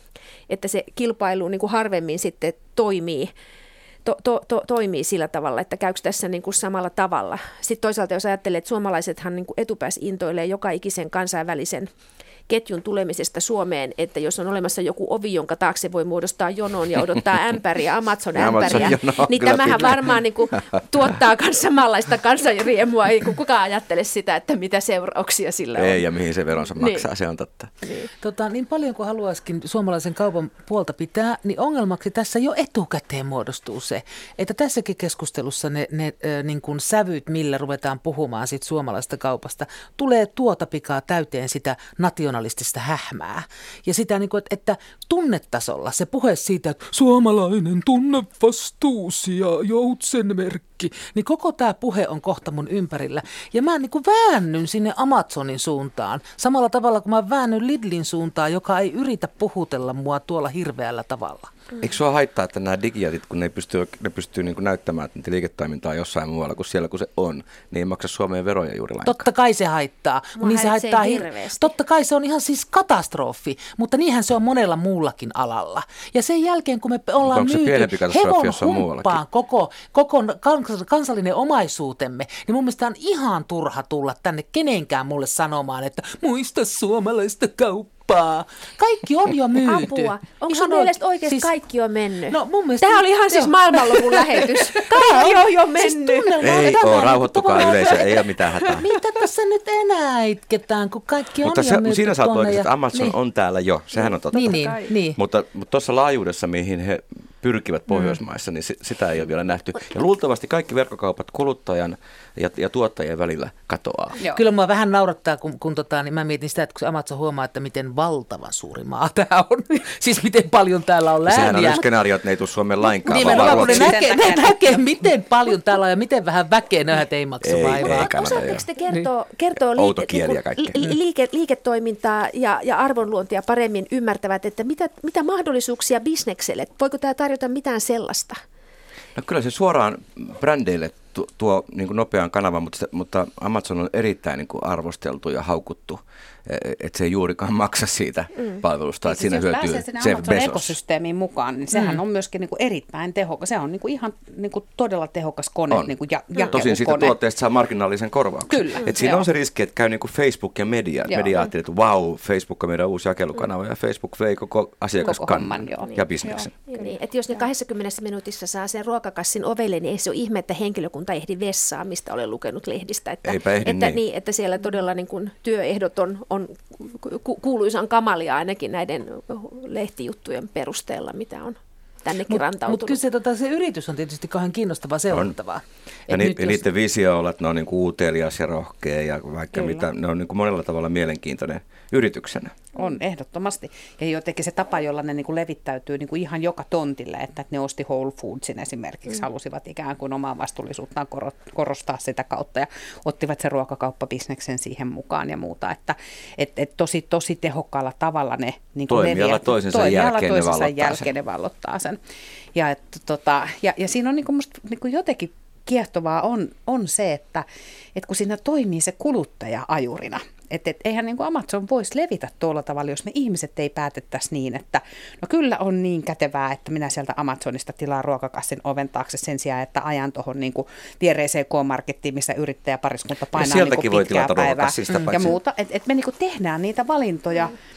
että se kilpailu niin kuin harvemmin sitten toimii to, to, to, toimii sillä tavalla, että käykö tässä niin kuin samalla tavalla. Sitten toisaalta jos ajattelee, että suomalaisethan niin kuin etupäässä intoilee joka ikisen kansainvälisen ketjun tulemisesta Suomeen, että jos on olemassa joku ovi, jonka taakse voi muodostaa jonon ja odottaa ämpäriä, Amazon Amazon ämpäriä, jono, niin tämähän pitää. varmaan niin kuin tuottaa myös samanlaista kansanriemua, ei kun kukaan ajattele sitä, että mitä seurauksia sillä on. Ei, ja mihin se veronsa Niin. maksaa, se on totta. Tota, niin paljon kuin haluaisikin suomalaisen kaupan puolta pitää, niin ongelmaksi tässä jo etukäteen muodostuu se, että tässäkin keskustelussa ne, ne äh, niin kuin sävyt, millä ruvetaan puhumaan sit suomalaista kaupasta, tulee tuota pikaa täyteen sitä nationalistista hähmää. Ja sitä, niin kuin, että, että tunnetasolla se puhe siitä, että suomalainen tunnevastuus ja joutsenmerkki, niin koko tämä puhe on kohta mun ympärillä. Ja mä niin kuin väännyn sinne Amazonin suuntaan, samalla tavalla kuin mä väännyn Lidlin suuntaan, joka ei yritä puhutella mua tuolla hirveällä tavalla. Eikö sua haittaa, että nämä digijätit, kun ne pystyy, ne pystyy niin kuin näyttämään, että liiketoimintaa jossain muualla kuin siellä, kun se on, niin ei maksa Suomeen veroja juuri lainkaan? Totta kai se haittaa. Mua niin se haittaa hir- hirveästi. Totta kai se on ihan siis katastrofi, mutta niinhän se on monella muullakin alalla. Ja sen jälkeen, kun me ollaan onko se myyty hevon humppaan koko, koko kansallinen omaisuutemme, niin mun mielestä on ihan turha tulla tänne kenenkään mulle sanomaan, että muista suomalaista kauppaa. Kaikki on jo myyty. Apua. Onko Ihan sun mielestä oike- oikeasti siis- kaikki on mennyt? No mun mielestä... Tämä oli ihan siis maailmanlopun lähetys. Kaikki on jo Siis mennyt. tunnelma on Ei tämä, ole, niin rauhoittukaa yleisö, ei ole mitään hätää. Mitä tässä nyt enää itketään, kun kaikki on Mutta jo se, myyty siinä sä oot tuonne oikeasti, että Amazon niin. on täällä jo, sehän on totta. Niin, niin, kai. niin. Mutta tuossa laajuudessa, mihin he pyrkivät Pohjoismaissa, niin si- sitä ei ole vielä nähty. Ja luultavasti kaikki verkkokaupat kuluttajan ja, ja tuottajien välillä katoaa. Joo. Kyllä mua vähän naurattaa, kun, kun tota, niin mä mietin sitä, että kun Amazon huomaa, että miten valtavan suuri maa tämä on. siis miten paljon täällä on Sehän on lääniä. skenaario, että ne ei tule Suomeen lainkaan, vaan kun ne Ruotsiin. näkee, ne näkee, miten paljon täällä on ja miten vähän väkeä, ne ei maksa Ei, vaivaa. ei kannata, Osaatteko te kertoa, kertoa Outo liike, niin liike, liiketoimintaa ja, ja arvonluontia paremmin ymmärtävät, että mitä, mitä mahdollisuuksia bisnekselle, voiko tämä tarjota mitään sellaista? No kyllä se suoraan brändeille tuo, tuo niin kuin nopean kanavan, mutta, se- mutta Amazon on erittäin niin kuin arvosteltu ja haukuttu, e- että se ei juurikaan maksa siitä mm. palvelusta, että Siis siinä jos hyötyy pääsee sinne Jeff Amazon Bezos. ekosysteemiin mukaan, niin sehän Mm. on myöskin niin kuin erittäin tehokas. Se on niin kuin ihan niin kuin todella tehokas kone, On. niin kuin ja, Tosin siitä tuotteesta saa marginaalisen korvauksen. Kyllä, Et siinä joo. on se riski, että käy niin kuin Facebook ja media. Joo. Media ajattelee, että wow, Facebook on meidän uusi jakelukanava ja Facebook vei koko asiakaskannan ja bisneksen. Niin, niin, että jos ne 20 minuutissa saa sen ruokakassin ovelle, niin ei se ole ihme, että henkilökunta ehdi vessaan, mistä olen lukenut lehdistä. Että, Eipä ehdi että, niin. niin. että siellä todella niin kuin työehdot on, on ku, kuuluisan kamalia ainakin näiden lehtijuttujen perusteella, mitä on tännekin Mutta rantautunut. mut kyllä se, tota, se yritys on tietysti kauhean kiinnostavaa seurattavaa. Ja ni, nyt ja jos- niiden visio on olla, että ne on niin kuin utelias ja rohkea ja vaikka Kyllä. mitä, ne on niin kuin monella tavalla mielenkiintoinen yrityksenä. On ehdottomasti. Ja jotenkin se tapa, jolla ne niin kuin levittäytyy niin kuin ihan joka tontille, että että ne osti Whole Foodsin esimerkiksi, mm. halusivat ikään kuin omaa vastuullisuuttaan koro- korostaa sitä kautta ja ottivat sen ruokakauppabisneksen siihen mukaan ja muuta. Että et, et tosi, tosi tehokkaalla tavalla ne niin kuin Toimiala toisensa jälkeen ne toisensa vallottaa jälkeen sen. ne vallottaa sen. Ja, et, tota, ja, ja siinä on niin kuin musta, niin kuin jotenkin kiehtovaa on, on se, että, että kun siinä toimii se kuluttaja ajurina, että et, eihän niin kuin Amazon voisi levitä tuolla tavalla, jos me ihmiset ei päätettäisi niin, että no kyllä on niin kätevää, että minä sieltä Amazonista tilaan ruokakassin oven taakse sen sijaan, että ajan tuohon niin kuin viereiseen K-markettiin, missä yrittäjäpariskunta painaa niin sieltäkin kuin voi pitkää tilata päivää ruokakassista ja muuta. Että et me niin kuin tehdään niitä valintoja